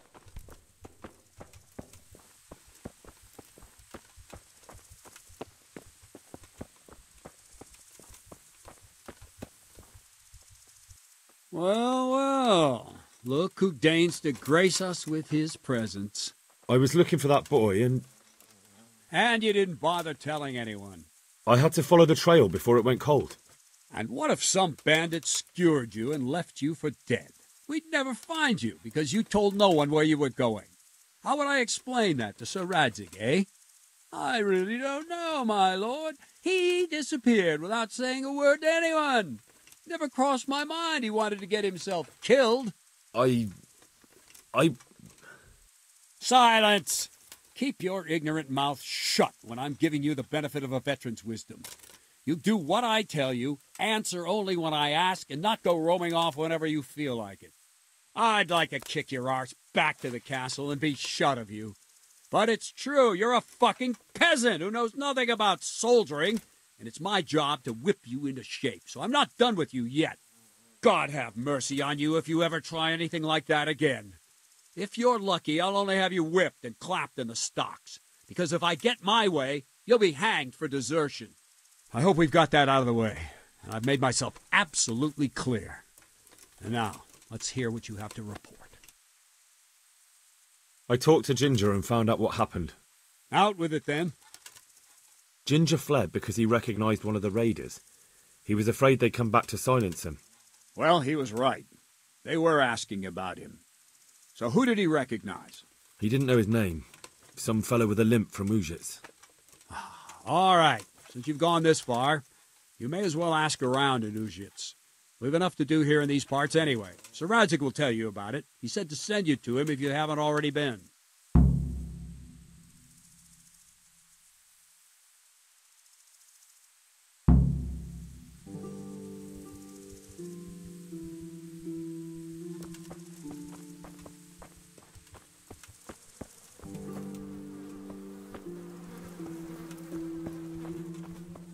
who deigns to grace us with his presence. I was looking for that boy, and And you didn't bother telling anyone. I had to follow the trail before it went cold. And what if some bandit skewered you and left you for dead? We'd never find you because you told no one where you were going. How would I explain that to Sir Radzig, eh? I really don't know, my lord. He disappeared without saying a word to anyone. Never crossed my mind he wanted to get himself killed. I. I. Silence! Keep your ignorant mouth shut when I'm giving you the benefit of a veteran's wisdom. You do what I tell you, answer only when I ask, and not go roaming off whenever you feel like it. I'd like to kick your arse back to the castle and be shut of you. But it's true, you're a fucking peasant who knows nothing about soldiering, and it's my job to whip you into shape, so I'm not done with you yet. God have mercy on you if you ever try anything like that again. If you're lucky, I'll only have you whipped and clapped in the stocks, because if I get my way, you'll be hanged for desertion. I hope we've got that out of the way. I've made myself absolutely clear. And now, let's hear what you have to report. I talked to Ginger and found out what happened. Out with it, then. Ginger fled because he recognized one of the raiders. He was afraid they'd come back to silence him. Well, he was right. They were asking about him. So who did he recognize? He didn't know his name. Some fellow with a limp from Uzhitz. Ah, all right. Since you've gone this far, you may as well ask around in Uzhitz. We've enough to do here in these parts anyway. Sir Radzig will tell you about it. He said to send you to him if you haven't already been.